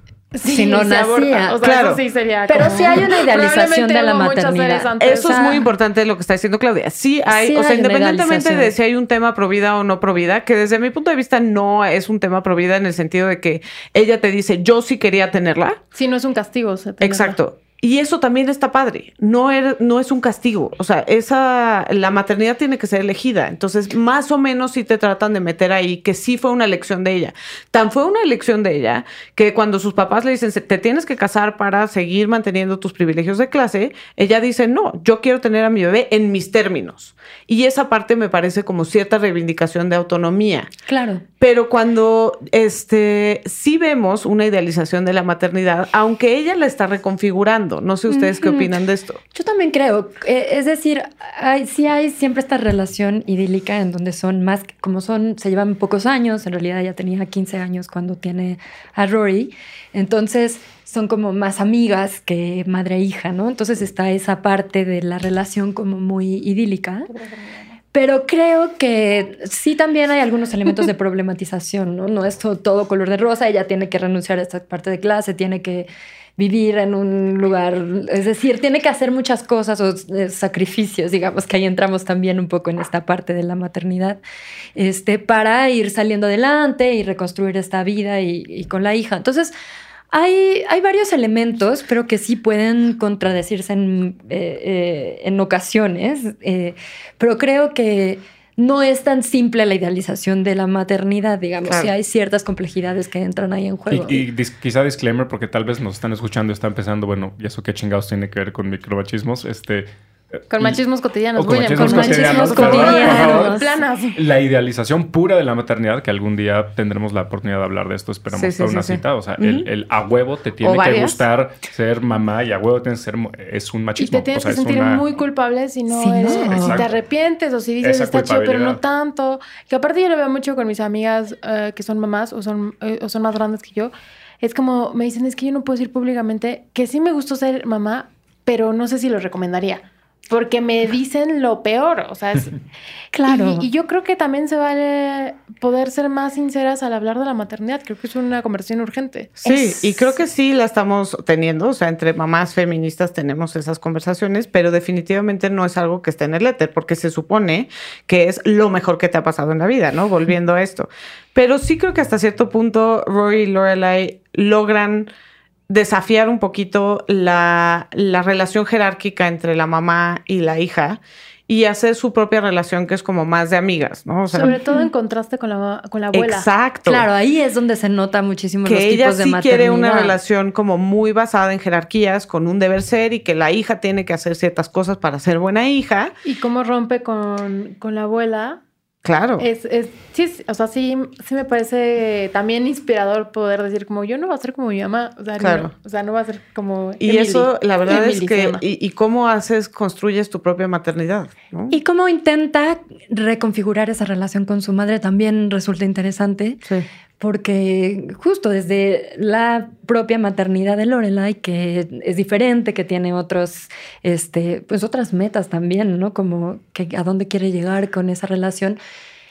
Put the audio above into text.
Si no se nacía. aborta. O sea, Claro. eso sí sería Pero como- sí hay una idealización Probablemente de la maternidad. Eso es muy importante lo que está diciendo Claudia. Sí hay, Sí o sea, hay independientemente de si hay un tema pro vida o no pro vida, que desde mi punto de vista no es un tema pro vida en el sentido de que ella te dice, yo sí quería tenerla. Sí, no es un castigo. o sea. Exacto. Y eso también está padre. No, er- no es un castigo. O sea, esa, la maternidad tiene que ser elegida. Entonces, más o menos sí te tratan de meter ahí que sí fue una elección de ella. Tan fue una elección de ella que cuando sus papás le dicen, te tienes que casar para seguir manteniendo tus privilegios de clase, ella dice, no, yo quiero tener a mi bebé en mis términos. Y esa parte me parece como cierta reivindicación de autonomía. Claro. Pero cuando este sí vemos una idealización de la maternidad, aunque ella la está reconfigurando. No sé ustedes qué opinan de esto. Yo también creo, eh, es decir, hay, sí hay siempre esta relación idílica en donde son más, como son, se llevan pocos años, en realidad ella tenía 15 años cuando tiene a Rory, entonces son como más amigas que madre e hija, ¿no? Entonces está esa parte de la relación como muy idílica. Pero creo que sí también hay algunos elementos de problematización, ¿no? No es todo, todo color de rosa, ella tiene que renunciar a esta parte de clase, tiene que vivir en un lugar, es decir, tiene que hacer muchas cosas o eh, sacrificios, digamos que ahí entramos también un poco en esta parte de la maternidad, este, para ir saliendo adelante y reconstruir esta vida y, con la hija. Entonces, hay, hay varios elementos, pero que sí pueden contradecirse en, eh, eh, en ocasiones, pero creo que no es tan simple la idealización de la maternidad, digamos, Claro. sí hay ciertas complejidades que entran ahí en juego. Y, y dis- quizá disclaimer, porque tal vez nos están escuchando y están pensando, bueno, ¿y eso qué chingados tiene que ver con micromachismos? Este, Con machismos cotidianos, con William. machismos Con machismos cotidianos, por cotidianos. Planas. La idealización pura de la maternidad, que algún día tendremos la oportunidad de hablar de esto, esperamos Sí, sí, para una sí. cita. O sea, el, el a huevo te tiene que gustar ser mamá y a huevo tienes que ser es un Y machismo. te tienes o sea, que es sentir una- muy culpable si no Sí, eres, no. si te arrepientes o si dices Esa está chido, pero no tanto. Que aparte yo lo veo mucho con mis amigas eh, que son mamás o son, eh, o son más grandes que yo. Es como me dicen, es que yo no puedo decir públicamente que sí me gustó ser mamá, pero no sé si lo recomendaría. Porque me dicen lo peor, o sea, es, Claro. Y, y yo creo que también se vale poder ser más sinceras al hablar de la maternidad, creo que es una conversación urgente. Sí, Es- y creo que sí la estamos teniendo, o sea, entre mamás feministas tenemos esas conversaciones, pero definitivamente no es algo que esté en el éter, porque se supone que es lo mejor que te ha pasado en la vida, ¿no? Volviendo a esto. Pero sí creo que hasta cierto punto Rory y Lorelai logran desafiar un poquito la, la relación jerárquica entre la mamá y la hija y hacer su propia relación que es como más de amigas, ¿no? O sea, Sobre todo en contraste con la, con la abuela. exacto. Claro, ahí es donde se nota muchísimo los que ella tipos de sí quiere una maternidad. relación como muy basada en jerarquías, con un deber ser y que la hija tiene que hacer ciertas cosas para ser buena hija. Y cómo rompe con, con la abuela. Claro. Es, es, sí, o sea, sí, sí me parece también inspirador poder decir como yo no voy a ser como mi mamá. O sea, Claro. no, o sea, no va a ser como. y Emily. eso, la verdad Emily es que, y cómo haces, construyes tu propia maternidad, ¿no? Y cómo intenta reconfigurar esa relación con su madre también resulta interesante. Sí. Porque justo desde la propia maternidad de Lorelai, que es diferente, que tiene otros, este, pues otras metas también, ¿no? Como que a dónde quiere llegar con esa relación.